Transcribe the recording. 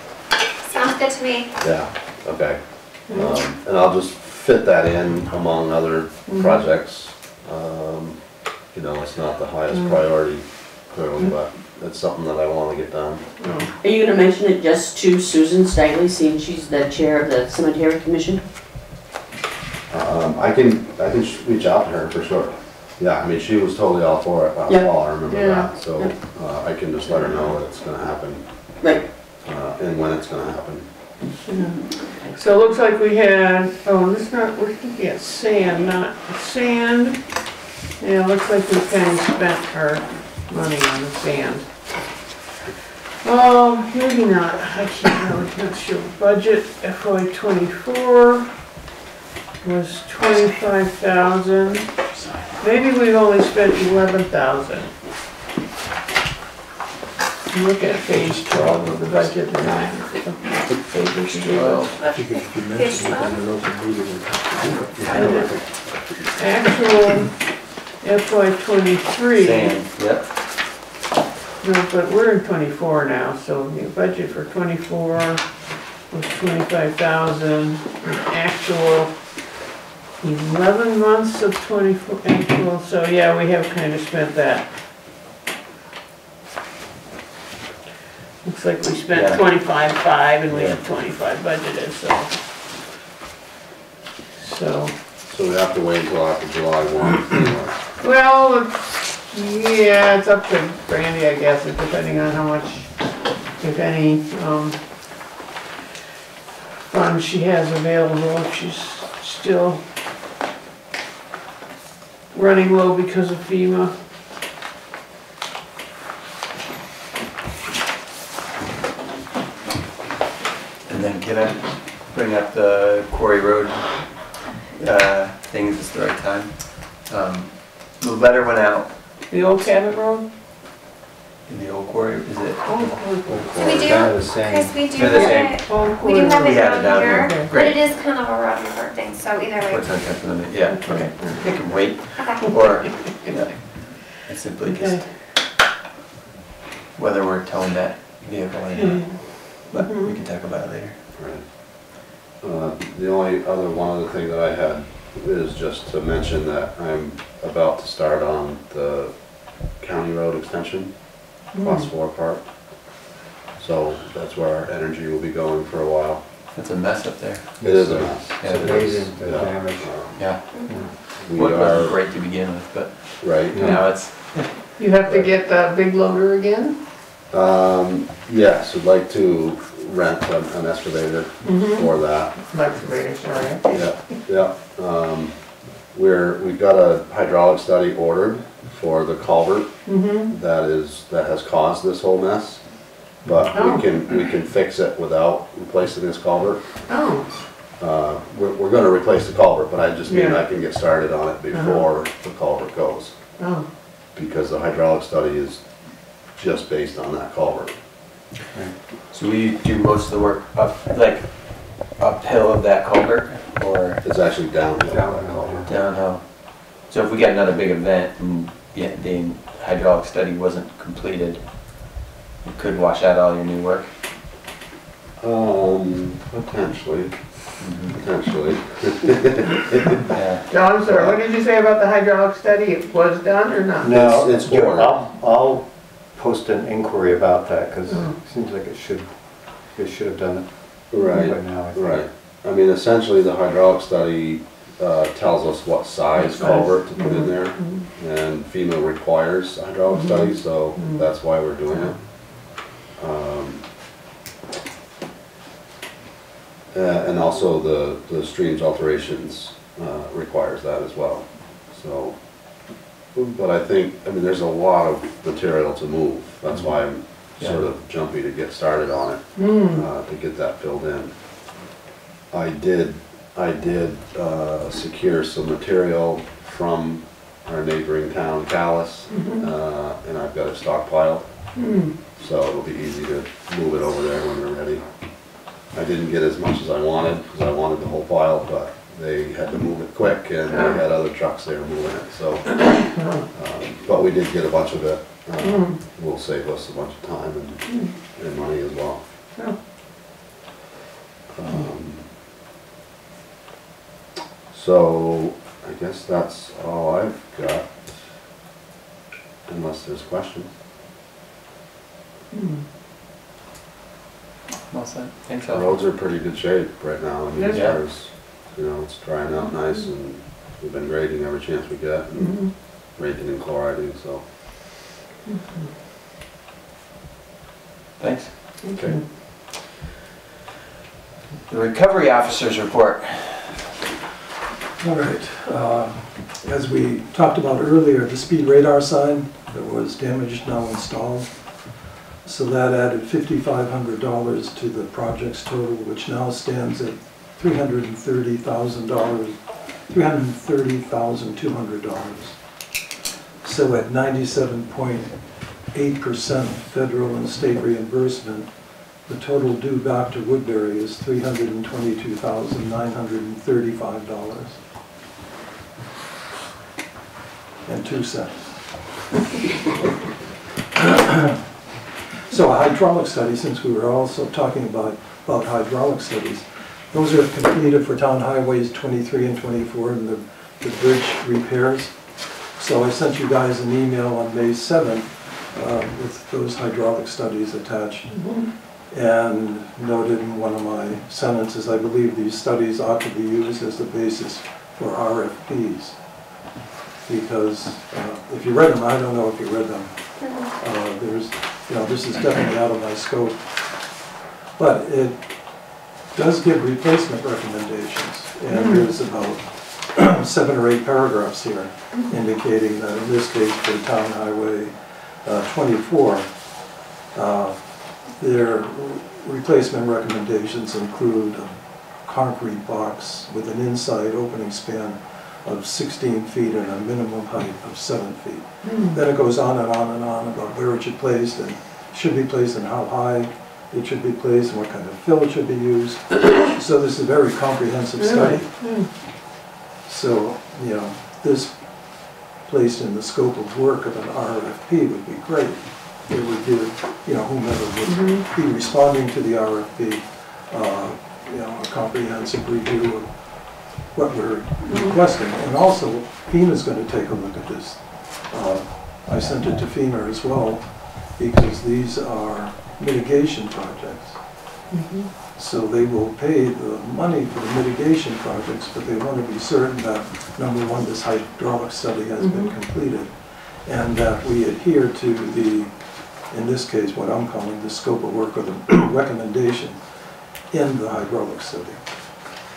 Sounds good to me. Yeah, okay. Um, and I'll just fit that in among other Mhm. projects. Um, you know, it's not the highest Mm. priority clearly, but it's something that I wanna get done. Are you gonna mention it just to Susan Staley, seeing she's the chair of the cemetery commission? Um, I can, I can sh- reach out to her for sure. Yeah, I mean, she was totally all for it last Yeah. fall, I remember Yeah. that, so, uh, I can just let her know that it's gonna happen, Right. uh, and when it's gonna happen. So it looks like we had, oh, this is not, we're looking at sand, not sand. Yeah, it looks like we kind of spent our money on the sand. Oh, maybe not, I can't really, not sure. Budget FY twenty-four was twenty-five thousand. Maybe we've only spent eleven thousand. Look at page twelve of the budget. and Pages to go. If you if you mentioned it in an open meeting. Actual FY twenty-three, Same, yep. no, but we're in twenty-four now, so the budget for twenty-four was twenty-five thousand. Actual eleven months of twenty-four, actual, so yeah, we have kind of spent that. Looks like we spent Yeah. twenty-five-five and we have twenty-five budgeted, so. So. So we have to wait until after July one. Well, it's- yeah, it's up to Brandy, I guess, depending on how much, if any, um, funds she has available if she's still running low because of FEMA. And then can I bring up the Quarry Road uh, thing, is this the right time? Um, The letter went out The old Cabot Road? In the old quarry, is it? So we Kind do, of the same. Chris, we do They're the have same. it, we do Quarry have Road. it We it down down here, here. but Great. it is kind of a road report thing, so either way. What's on capital limit, yeah, okay. It can wait, Okay. or, you know, it's simply Okay. just whether we're towing that vehicle in, but we can talk about it later. Right. Uh, The only other, one other thing that I had is just to mention that I'm about to start on the county road extension, class four part. So that's where our energy will be going for a while. It's a mess up there. It is a mess. Yeah, It's it amazing, the Yeah. damage. Yeah, We it wasn't are, great to begin with, but right, now it's, You have to get that big loader again? um, yes, would like to rent an an excavator for that. Excavator, sorry. Yeah, yeah. Um, We're, we've got a hydraulic study ordered for the culvert Mm-hmm. that is, that has caused this whole mess. But Oh. we can, we can fix it without replacing this culvert. Oh, Uh, We're, we're gonna replace the culvert, but I just mean Yeah. I can get started on it before the culvert goes. oh, Because the hydraulic study is just based on that culvert. so we do most of the work up, like uphill of that culvert or It's actually downhill. Downhill, downhill? So if we got another big event and yet the hydraulic study wasn't completed, you could wash out all your new work? Um, potentially, potentially. Yeah. John, sorry, what did you say about the hydraulic study? It was done or not? No, It's- it's you- ordered. I'll, I'll post an inquiry about that, because Mm. it seems like it should, it should have done it Right. by now, I think. Right, I mean, essentially, the hydraulic study, uh, tells us what size culvert to put in there. And FEMA requires hydraulic study, so Mhm. that's why we're doing it. Um, uh, and also the, the streams alterations, uh, requires that as well, so. But I think, I mean, there's a lot of material to move, that's why I'm sort of jumpy to get started on it Hmm, uh, to get that filled in. I did, I did uh, secure some material from our neighboring town, Calais, uh, and I've got it stockpiled, hmm, so it'll be easy to move it over there when we're ready. I didn't get as much as I wanted, because I wanted the whole pile, but they had to move it quick, and they had other trucks there moving it, so. um, But we did get a bunch of it, uh, will save us a bunch of time and, and money as well. Um, So, I guess that's all I've got, unless there's questions. Hmm. Well said. Thanks, The Al. roads are in pretty good shape right now, I mean, as Yeah. far as, you know, it's drying out nice and we've been grading every chance we get and mm-hmm. raking and chloriding, so. Mm-hmm. Thanks. Okay. The recovery officer's report. All right. Uh, as we talked about earlier, the speed radar sign that was damaged now installed. So that added $5,500 to the project's total, which now stands at $330,000, $330,200. So at 97.8% federal and state reimbursement, the total due back to Woodbury is $322,935. And two cents. So a hydraulic study, since we were also talking about, about hydraulic studies, those are completed for town highways twenty-three and twenty-four and the, the bridge repairs. So I sent you guys an email on May seventh, uh, with those hydraulic studies attached. And noted in one of my sentences, I believe these studies ought to be used as the basis for RFPs. Because, uh, if you read them, I don't know if you read them, uh, there's, you know, this is definitely out of my scope. But it, does give replacement recommendations. And there's about seven or eight paragraphs here indicating that in this case for Town Highway uh, 24, uh, their replacement recommendations include a concrete box with an inside opening span of 16 feet and a minimum height of seven feet. Hmm. Then it goes on and on and on about where it should be placed and should be placed and how high it should be placed and what kind of fill it should be used. So this is a very comprehensive hmm. study. Hmm. So, you know, this placed in the scope of work of an RFP would be great. It would give, you know, whomever would mm-hmm. be responding to the RFP, uh, you know, a comprehensive review of what we're requesting. And also FEMA's gonna take a look at this. Uh, I sent it to FEMA as well, because these are mitigation projects. So they will pay the money for the mitigation projects, but they want to be certain that, number one, this hydraulic study has been completed, and that we adhere to the, in this case, what I'm calling the scope of work or the recommendation in the hydraulic study.